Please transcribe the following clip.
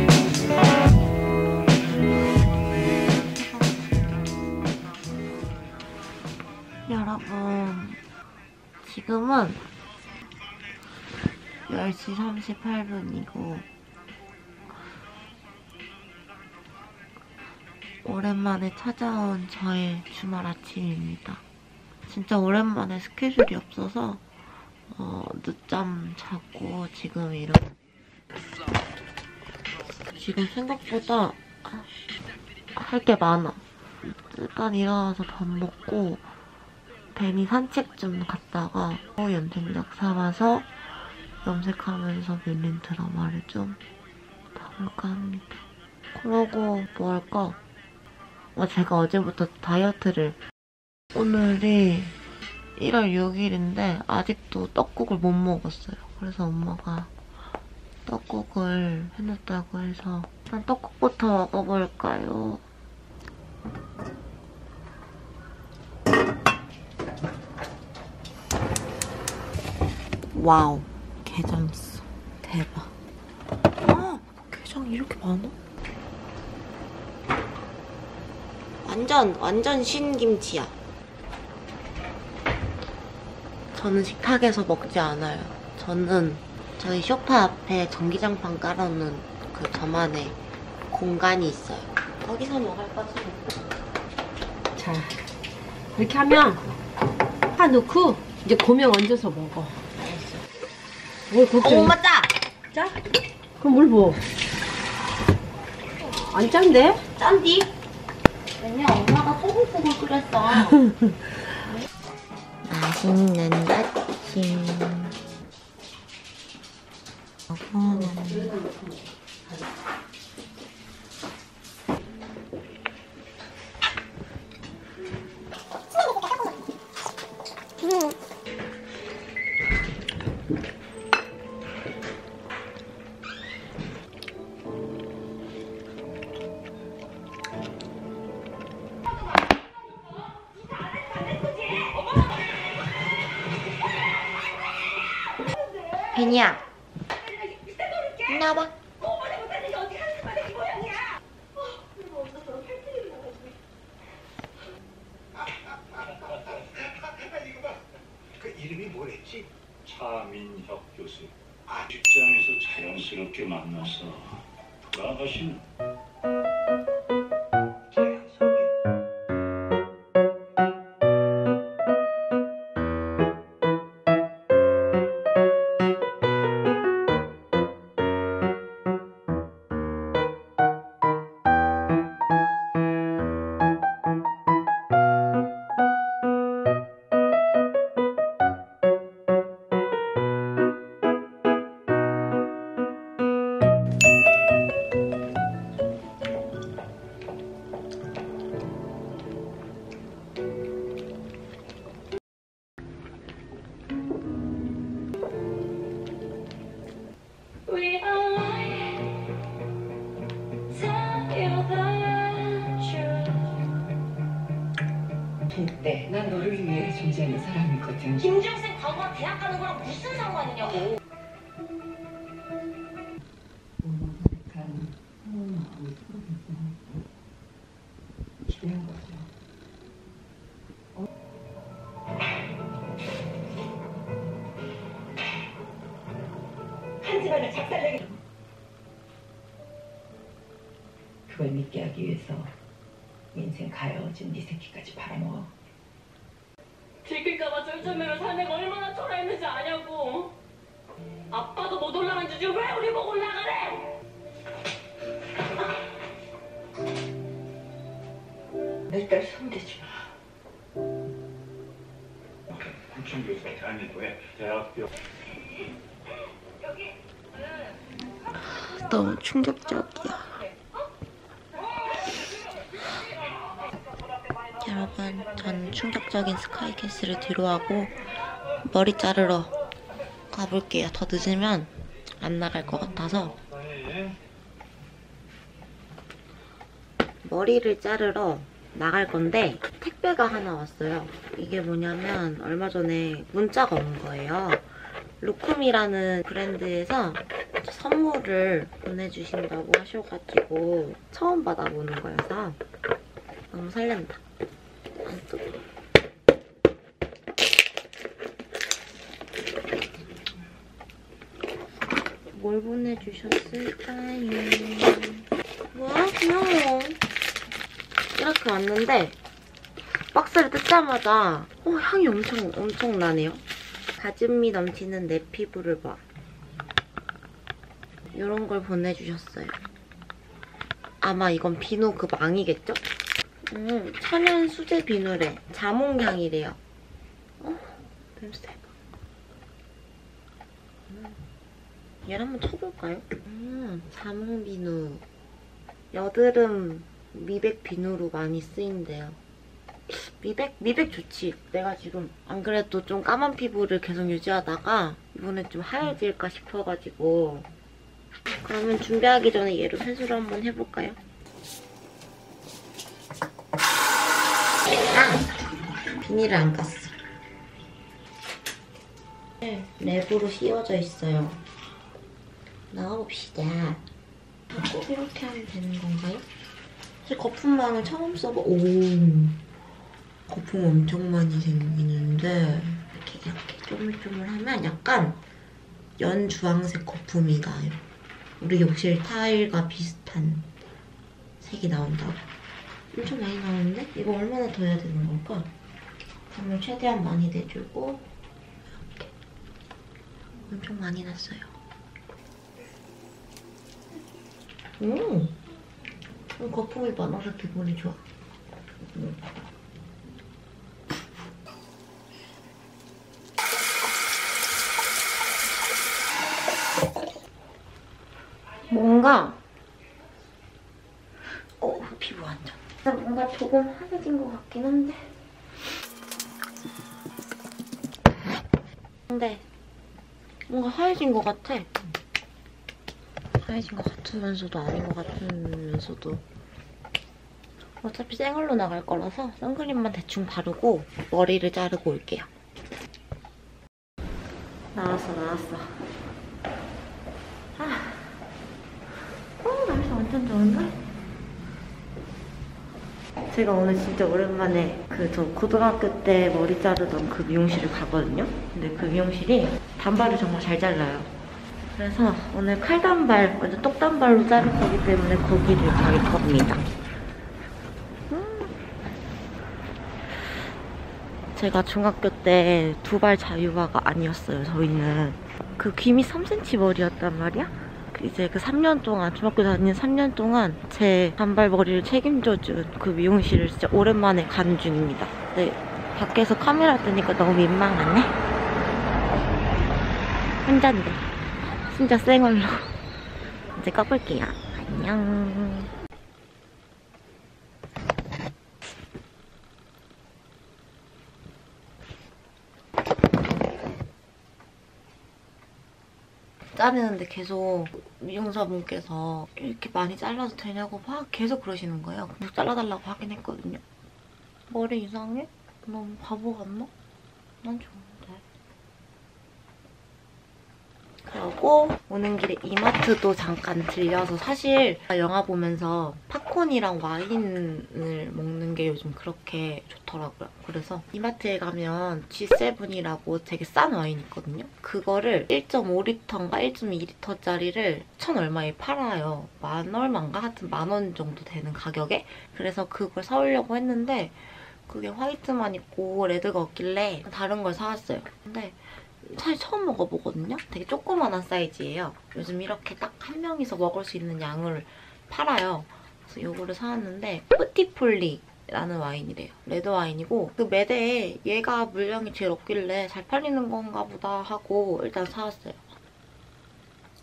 10시 38분이고 오랜만에 찾아온 저의 주말 아침입니다. 진짜 오랜만에 스케줄이 없어서 어, 늦잠 자고 지금 이런 지금 생각보다 할 게 많아. 일단 일어나서 밥 먹고 괜히 산책 좀 갔다가 또 염색약 사와서 염색하면서 밀린 드라마를 좀 봐볼까 합니다. 그러고 뭐 할까? 어, 제가 어제부터 다이어트를 오늘이 1월 6일인데 아직도 떡국을 못 먹었어요. 그래서 엄마가 떡국을 해놨다고 해서 일단 떡국부터 먹어볼까요? 와우 게장 있어. 대박. 아 게장이 이렇게 많아? 완전 완전 신김치야. 저는 식탁에서 먹지 않아요. 저는 저희 쇼파 앞에 전기장판 깔아놓은 그 저만의 공간이 있어요. 거기서 먹을 거지 자, 이렇게 하면 파 넣고 이제 고명 얹어서 먹어. 뭘 걱정? 어, 엄마 짜! 짜? 그럼 물 부어. 안 짠데? 짠디? 왜냐 엄마가 뽀글뽀글 끓였어 맛있는 아침 빈이야 나와봐 그 이름이 뭐랬지? 차민혁 교수. 아, 직장에서 자연스럽게 만나서 돌아가신 하기 위해서 인생 가여진 네 새끼까지 팔아먹어. 들킬까봐 쫄쫄매로 사내가 얼마나 초라했는지 아냐고. 아빠도 못 올라간 주제 왜 우리 보고 올라가래? 내 딸. 구청 교수 대한민국의 대학교 너무 충격적이야 여러분 전 충격적인 스카이캐슬을 뒤로하고 머리 자르러 가볼게요 더 늦으면 안 나갈 것 같아서 머리를 자르러 나갈 건데 택배가 하나 왔어요. 이게 뭐냐면 얼마 전에 문자가 온 거예요. 루쿰이라는 브랜드에서 선물을 보내주신다고 하셔가지고 처음 받아보는 거여서 너무 설렌다. 안 뜨거. 뭘 보내주셨을까요? 와 귀여워. 이렇게 왔는데 박스를 뜯자마자 어, 향이 엄청 엄청 나네요. 가슴미 넘치는 내 피부를 봐. 이런 걸 보내주셨어요. 아마 이건 비누 그 망이겠죠? 음, 천연 수제 비누래. 자몽향이래요. 어, 냄새 대박. 음, 얘를 한번 쳐볼까요? 음, 자몽 비누. 여드름 미백 비누로 많이 쓰인대요. 미백? 미백 좋지. 내가 지금 안 그래도 좀 까만 피부를 계속 유지하다가 이번에 좀 하얘질까 싶어가지고 그러면 준비하기 전에 얘로 세수를 한번 해볼까요? 아! 비닐을 안 깠어. 네, 랩으로 씌워져 있어요. 나와봅시다. 꼭 이렇게 하면 되는 건가요? 사실 거품망을 처음 써봐. 오. 거품 엄청 많이 생기는데 이렇게 이렇게 쪼물쪼물하면 약간 연 주황색 거품이 나요. 우리 욕실 타일과 비슷한 색이 나온다고. 엄청 많이 나오는데? 이거 얼마나 더 해야 되는 걸까? 그러면 최대한 많이 내주고 이렇게 엄청 많이 났어요. 음! 음, 거품이 많아서 기분이 좋아. 음. 뭔가 어 피부 완전 뭔가 조금 하얘진 것 같긴 한데 근데 뭔가 하얘진 것 같아 하얘진 것 같으면서도 아닌 것 같으면서도 어차피 생얼로 나갈 거라서 선크림만 대충 바르고 머리를 자르고 올게요 나왔어 나왔어 아. 어, 날씨 완전 좋은데? 제가 오늘 진짜 오랜만에 그 저 고등학교 때 머리 자르던 그 미용실을 가거든요. 근데 그 미용실이 단발을 정말 잘 잘라요. 그래서 오늘 칼단발, 완전 똑단발로 자를 거기 때문에 거기를 갈 겁니다. 음. 제가 중학교 때 두발 자유화가 아니었어요, 저희는. 그 귀미 3cm 머리였단 말이야? 그 이제 그 3년 동안, 중학교 다니는 3년 동안 제 단발머리를 책임져준 그 미용실을 진짜 오랜만에 가는 중입니다. 네, 밖에서 카메라 뜨니까 너무 민망하네. 혼잔데. 진짜 생얼로. 이제 꺼볼게요. 안녕. 자르는데 계속 미용사분께서 이렇게 많이 잘라도 되냐고 막 계속 그러시는 거예요. 계속 잘라달라고 하긴 했거든요. 머리 이상해? 너무 바보 같나? 난 좋은 데. 그러고 오는 길에 이마트도 잠깐 들려서 사실 영화 보면서 팝콘이랑 와인을 먹는 게 요즘 그렇게 좋더라고요. 그래서 이마트에 가면 G7이라고 되게 싼 와인 있거든요. 그거를 1.5리터인가 1.2리터짜리를 천 얼마에 팔아요. 만 얼마인가? 하여튼 만 원 정도 되는 가격에. 그래서 그걸 사오려고 했는데 그게 화이트만 있고 레드가 없길래 다른 걸 사왔어요. 근데 사실 처음 먹어보거든요? 되게 조그만한 사이즈예요. 요즘 이렇게 딱 한 명이서 먹을 수 있는 양을 팔아요. 그래서 이거를 사왔는데 뿌티폴리라는 와인이래요. 레드 와인이고 그 매대에 얘가 물량이 제일 없길래 잘 팔리는 건가 보다 하고 일단 사왔어요.